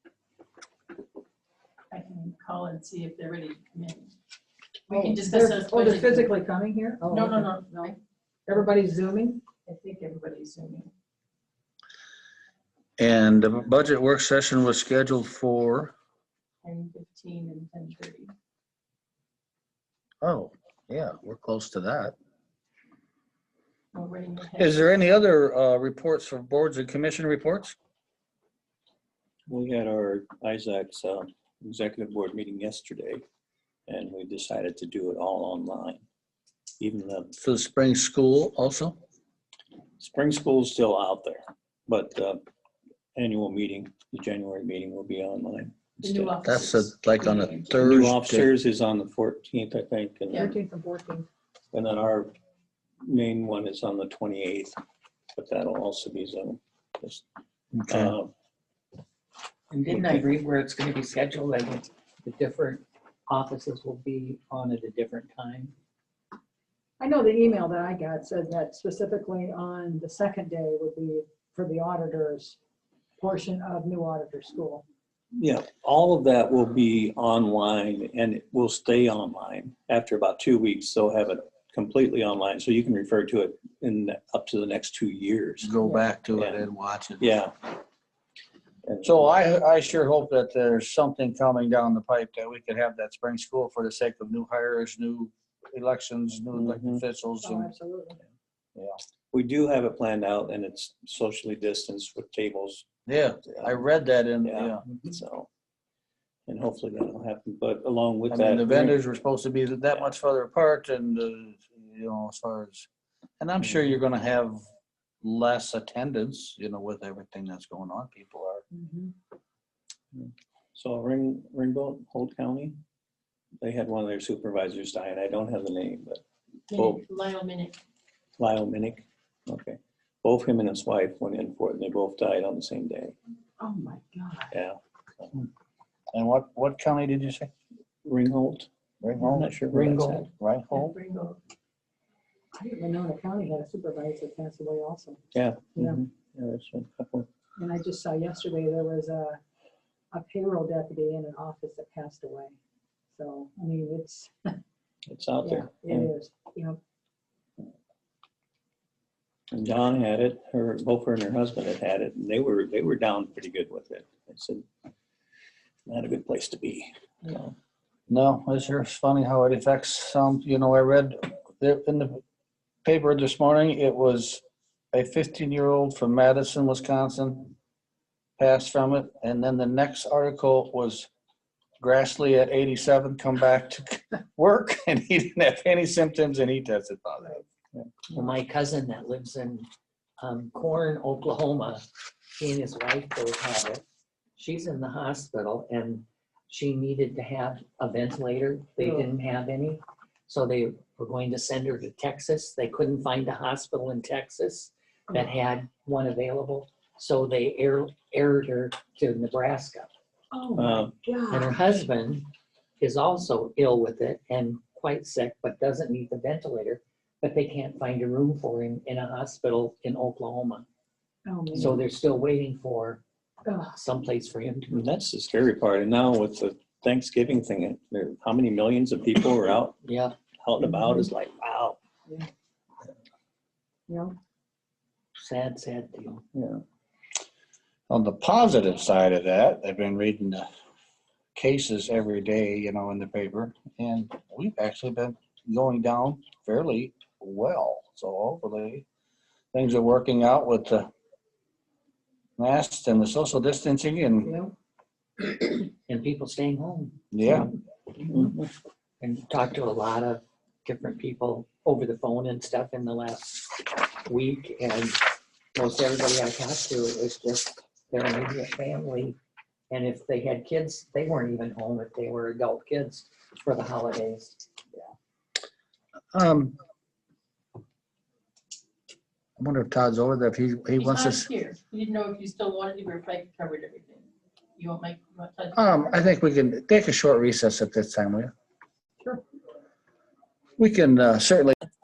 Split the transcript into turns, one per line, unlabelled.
I can call and see if they're ready to come in.
We
can discuss those
Oh, they're
budget-
physically coming here? Oh,
No, no,
okay.
no, no.
Everybody's zooming?
I think everybody's zooming.
And the budget work session was scheduled for,
ten fifteen and ten thirty.
oh, yeah, we're close to that.
We're running ahead.
Is there any other uh, reports for boards and commission reports?
We had our Isaac's uh, executive board meeting yesterday, and we decided to do it all online. Even the
For the spring school also?
spring school's still out there, but uh, annual meeting, the January meeting will be online.
The new
instead.
That's a-
offices.
like on a
New
Thursday.
officers is on the 14th, I think, and then-
13th and 14th.
and then our main one is on the 28th, but that'll also be Zoom. Just,
Okay.
uh,
And didn't I read where it's gonna be scheduled, like it's- the different offices will be on at a different time?
I know the email that I got said that specifically on the second day would be for the auditors portion of new auditor school.
Yeah, all of that will be online and it will stay online after about two weeks. They'll have it completely online, so you can refer to it in up to the next two years.
Go back to it and watch it.
Yeah. And
So I, I sure hope that there's something coming down the pipe that we could have that spring school for the sake of new hires, new elections, new elected
Mhm.
officials
Oh,
and
absolutely.
we do have it planned out and it's socially distanced with tables.
yeah, I read that in, uh,
Yeah.
yeah.
So, and hopefully that'll happen, but along with
I
that.
mean, the vendors were supposed to be that much further apart and, uh, you know, as far as, and I'm sure you're gonna have less attendance, you know, with everything that's going on. People are,
Mhm.
So Ring, Ringgold, Holt County, they had one of their supervisors die and I don't have the name, but
Minute,
oh.
Lyle Minute.
Lyle Minnick. Okay. Both him and his wife went in for it and they both died on the same day.
Oh, my God.
Yeah.
and what, what county did you say?
Ringholt?
Ringgold?
I'm not sure where that's
Ringgold, right, Hold.
Ringo.
I didn't even know the county had a supervisor that passed away also.
Yeah.
Yeah.
mhm. Yeah, there's a couple.
And I just saw yesterday, there was a, a payroll deputy in an office that passed away. So, I mean, it's,
It's out
yeah,
there.
it is, you know,
And Dawn had it, her, both her and her husband had had it, and they were, they were down pretty good with it. I said, not a good place to be. So,
No, it's just funny how it affects some, you know, I read there in the paper this morning, it was a fifteen-year-old from Madison, Wisconsin, passed from it, and then the next article was Grassley at eighty-seven come back to work, and he didn't have any symptoms, and he tested positive.
Well, my cousin that lives in um, Corn, Oklahoma, he and his wife both have it. She's in the hospital and she needed to have a ventilator. They
Oh.
didn't have any. So they were going to send her to Texas. They couldn't find a hospital in Texas that had one available. So they air, aired her to Nebraska.
oh
uh,
my
And her
God.
husband is also ill with it and quite sick, but doesn't need the ventilator. But they can't find a room for him in a hospital in Oklahoma.
Oh, man.
So they're still waiting for
Ugh.
someplace for him
and
to.
That's the scary part. And now with the Thanksgiving thing, there, how many millions of people are out,
Yeah,
out and about
Mm-hmm.
is like, wow.
You know,
sad, sad deal.
Yeah.
On the positive side of that, I've been reading the cases every day, you know, in the paper, and we've actually been going down fairly well. So hopefully, things are working out with the masks and the social distancing,
you
and
know,
And people staying home.
yeah,
Mhm.
Mm-hmm. And talked to a lot of different people over the phone and stuff in the last week. And most everybody I talked to, it was just their immediate family. And if they had kids, they weren't even home if they were adult kids for the holidays.
um, I wonder if Todd's over there, if he, he
He's
wants
not
us.
here. You didn't know if you still wanted to, or if I covered everything. You want Mike? you want Todd?
Um, I think we can take a short recess at this time, will you?
Sure.
We can uh, certainly,